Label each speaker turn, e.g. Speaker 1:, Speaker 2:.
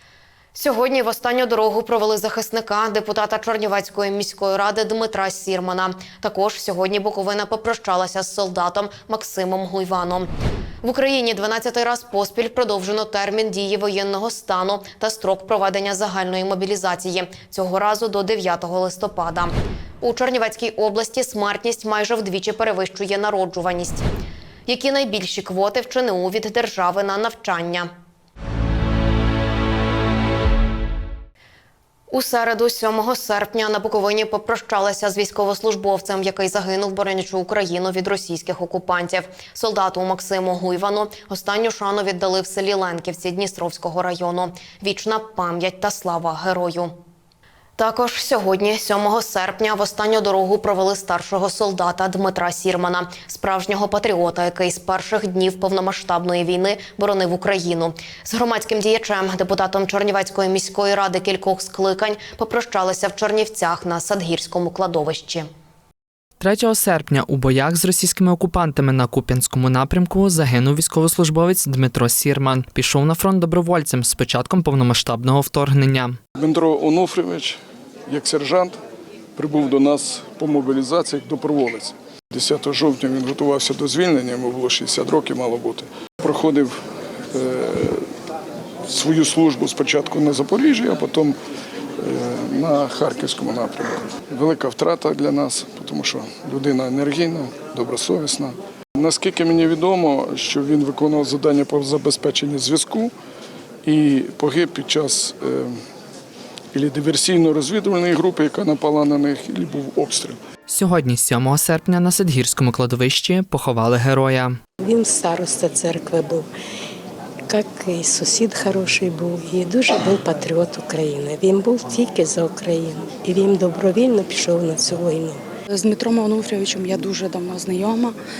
Speaker 1: Сьогодні в останню дорогу провели захисника депутата Чорнівецької міської ради Дмитра Сірмана. Також сьогодні Буковина попрощалася з солдатом Максимом Гуйваном. В Україні 12-й раз поспіль продовжено термін дії воєнного стану та строк проведення загальної мобілізації. Цього разу до 9 листопада. У Чернівецькій області смертність майже вдвічі перевищує народжуваність. Які найбільші квоти в від держави на навчання? У середу, 7 серпня, на Буковині попрощалися з військовослужбовцем, який загинув, боронячи Україну від російських окупантів. Солдату Максиму Гуйвану останню шану віддали в селі Ленківці Дністровського району. Вічна пам'ять та слава герою. Також сьогодні, 7 серпня, в останню дорогу провели старшого солдата Дмитра Сірмана, справжнього патріота, який з перших днів повномасштабної війни боронив Україну. З громадським діячем, депутатом Чернівецької міської ради кількох скликань, попрощалися в Чернівцях на Садгірському кладовищі.
Speaker 2: 3 серпня у боях з російськими окупантами на Куп'янському напрямку загинув військовослужбовець Дмитро Сірман. Пішов на фронт добровольцем з початком повномасштабного вторгнення.
Speaker 3: Дмитро Онуфрійович, як сержант, прибув до нас по мобілізації як доброволець. 10 жовтня він готувався до звільнення, йому було 60 років, мало бути. Проходив е, свою службу спочатку на Запоріжжі, а потім е, на Харківському напрямку. Велика втрата для нас, тому що людина енергійна, добросовісна. Наскільки мені відомо, що він виконував завдання по забезпеченню зв'язку і погиб під час е, ілі диверсійно-розвідувальної групи, яка напала на них, і був обстріл.
Speaker 2: Сьогодні, 7 серпня, на Садгірському кладовищі поховали героя.
Speaker 4: Він староста церкви був, як і сусід хороший був, і дуже був патріот України. Він був тільки за Україну, і він добровільно пішов на цю війну.
Speaker 5: З Дмитром Онуфрійовичем я дуже давно знайома,